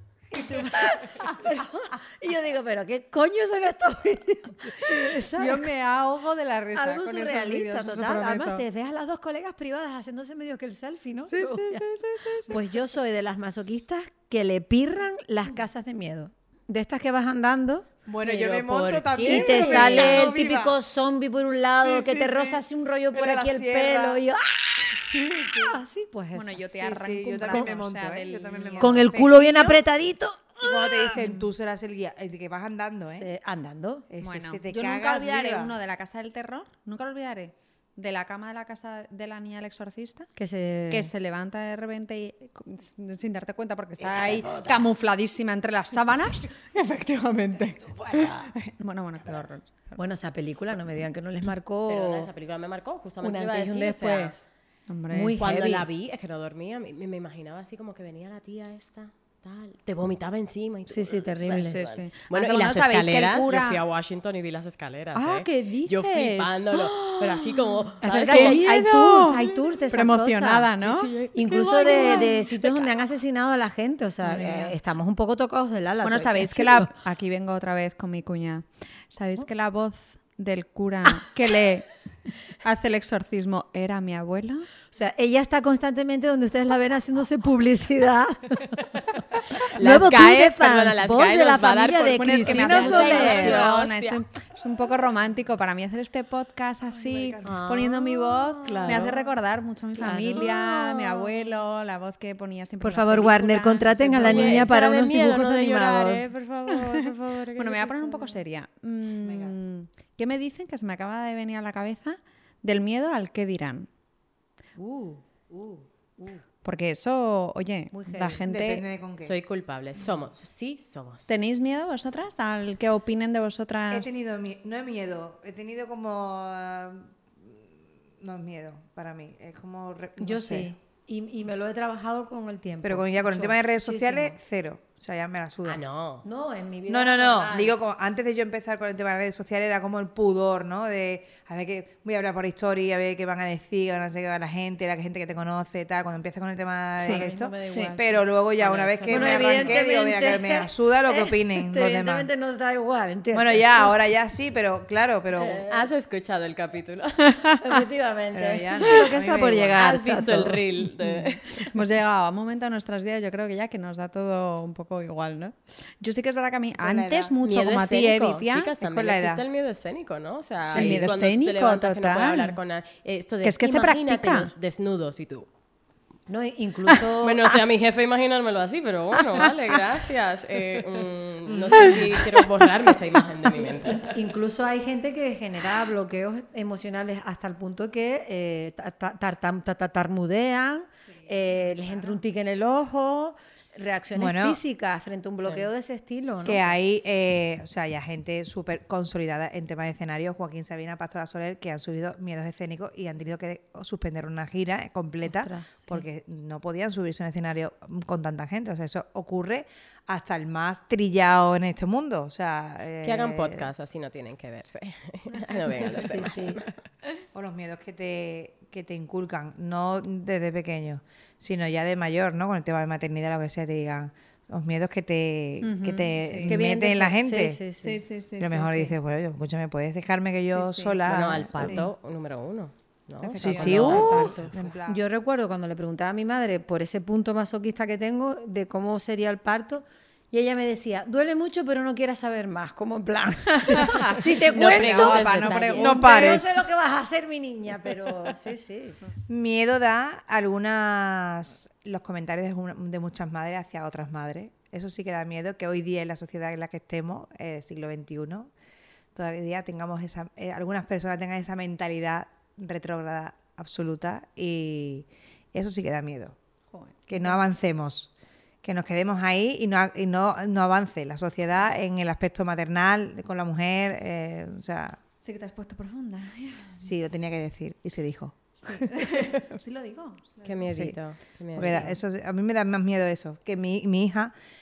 Y tú, pero- y yo digo, ¿pero qué coño son estos vídeos? ¿Sabes? Yo me ahogo de la risa. Algo con esos surrealista, vídeos, os lo total. Además, prometo. te ves a las dos colegas privadas haciéndose medio que el selfie, ¿no? Luego ya. Pues yo soy de las masoquistas que le pirran las casas de miedo. De estas que vas andando Bueno, yo Pero me ¿por monto qué? también. y pero te me sale cago el viva. típico zombie por un lado Sí, que sí, te sí. roza así un rollo por Pero aquí la el sierra. pelo y yo, así pues Bueno, esa. yo Sí, te sí, arranco yo un también brazo, me o sea, monto, ¿eh? del Yo también me miedo. monto. con el culo bien Pepino. apretadito Y cuando te dicen, tú serás el guía, el que vas andando, ¿eh? se- andando. Ese Bueno, se te yo nunca cagas olvidaré viva. uno de la Casa del Terror, nunca lo olvidaré. de la cama de la casa de la niña del exorcista Que se... que se levanta de repente y- sin darte cuenta porque está ahí camufladísima entre las sábanas. Efectivamente. bueno, bueno, qué horror. Bueno, esa película, no me digan que no les Perdona, marcó esa película me marcó, justamente un iba a antes y un decir, o sea, después. Hombre. Muy Cuando heavy. la vi, es que no dormía, me, me imaginaba así como que venía la tía esta, tal, te vomitaba encima y tú- Sí, sí, terrible. Sí, sí. Bueno, Además, y las no sabéis que el escaleras, cura- yo fui a Washington y vi las escaleras, Ah, ¿eh? ¿qué Yo dices? flipándolo, pero así como... Es ¿sabes? verdad Como- que hay, hay miedo! tours, hay tours de esas Pero emocionada, cosas. ¿no? Sí, sí, Qué Incluso guay, de, guay. de sitios donde han asesinado a la gente. O sea, eh, estamos un poco tocados del ala. Bueno, todo hay sabéis que decirlo. la... Aquí vengo otra vez con mi cuña. ¿Sabéis que la voz del cura que le hace el exorcismo era mi abuela? O sea, ella está constantemente donde ustedes la ven haciéndose publicidad. Las Nuevo tour GAE, de fans, perdona, las voz GAE de la nos va a dar familia por- Bueno, de es que me Cristina hace mucha Soler. ilusión. Es Hostia. un, es un poco romántico para mí hacer este podcast así, poniendo mi voz, me hace recordar mucho a mi familia, mi abuelo, la voz que ponía siempre. Por en las favor, Warner, películas, contraten a la siempre- Oye, niña para échala de unos miedo, dibujos no de llorar, animados. ¿eh? Por favor, por favor. que Bueno, me voy yo a poner un poco seria. Mm, ¿Qué me dicen que se me acaba de venir a la cabeza del miedo al qué dirán? Porque eso, oye, Depende la gente... de con qué. Soy culpable. Somos. Sí, somos. ¿Tenéis miedo vosotras al que opinen de vosotras? He tenido, mi- no he miedo, he tenido como... ah, no es miedo para mí, es como... re- no Yo sé. sí. Y, y me lo he trabajado con el tiempo. Pero con, ya con el Mucho, tema de redes muchísimo. sociales, cero. O sea, ya me la suda. Ah, no. No, en mi vida. No, no, no. normal. Digo, como antes de yo empezar con el tema de las redes sociales, era como el pudor, ¿no? De a ver qué voy a hablar por historia, a ver qué van a decir, qué van a decir a la gente, la gente que te conoce, tal. Cuando empiezas con el tema de Sí, a mí esto. no me da Sí. igual. Pero luego, ya una vez que Bueno, me arranqué, digo, mira, que me evidentemente- eh, asuda lo que opinen los demás. Evidentemente nos da igual, ¿entiendes? Bueno, ya, ahora ya sí, pero claro, pero. Eh, Has escuchado el capítulo. Efectivamente. Pero ya no, Lo a mí que está me da por igual. llegar. Has visto chato. el reel de... Hemos llegado a un momento en nuestras vidas, yo creo que ya que nos da todo un poco igual, ¿no? Yo sí que es verdad que a mí antes mucho, Miedo como a ti, escénico. Evitia, Chicas, con también la existe edad. el miedo escénico, ¿no? O sea, El miedo cuando tú te escénico, levantas que no puedes total. hablar con nadie. Esto de, Que es que se imagínate practica. los desnudos y tú. No, incluso. Bueno, o sea, mi jefe imaginármelo así, pero bueno, vale, gracias. Eh, mm, no sé si quiero borrarme esa imagen de mi Eh. mente. Incluso hay gente que genera bloqueos emocionales hasta el punto que eh, ta- ta- tartam- ta- tatarmudean, eh, les entra un tic en el ojo, reacciones Bueno. físicas frente a un bloqueo de ese estilo. ¿no? Que hay, eh, o sea, ya gente súper consolidada en temas de escenario, Joaquín Sabina, Pastora Soler, que han subido miedos escénicos y han tenido que suspender una gira completa Ostras, sí. porque no podían subirse a un escenario con tanta gente. O sea, eso ocurre hasta el más trillado en este mundo. O sea, Que hagan eh, podcast, así no tienen que verse. no vengan los Sí, demás. sí. O los miedos que te, que te inculcan, no desde pequeño, sino ya de mayor, ¿no? Con el tema de maternidad, lo que sea, te digan. Los miedos que te, que te Que vienen meten en la desde- gente. Sí, sí, sí. lo mejor dices, bueno, yo, escúchame, ¿puedes dejarme que yo Sí, sí. sola...? Bueno, al parto número uno. ¿no? Sí, Cuando sí, al uh, parto. en plan, Yo recuerdo cuando le preguntaba a mi madre por ese punto masoquista que tengo de cómo sería el parto. Y ella me decía, duele mucho, pero no quieras saber más, como en plan. si te No cuento, preguntes papá, no detalles. preguntes. No pares. sé lo que vas a hacer, mi niña, pero sí, sí. Miedo da algunas... Los comentarios de, una- de muchas madres hacia otras madres. Eso sí que da miedo, que hoy día en la sociedad en la que estemos, eh, siglo XXI, todavía tengamos esa... eh, algunas personas tengan esa mentalidad retrógrada absoluta y eso sí que da miedo. que no avancemos, que nos quedemos ahí y no, y no, no avance la sociedad en el aspecto maternal con la mujer. eh, o sea, Sí que te has puesto profunda. sí, lo tenía que decir y se dijo. Sí lo digo. Qué miedito. Qué miedito. Porque da- eso, a mí me da más miedo eso, que mi, mi hija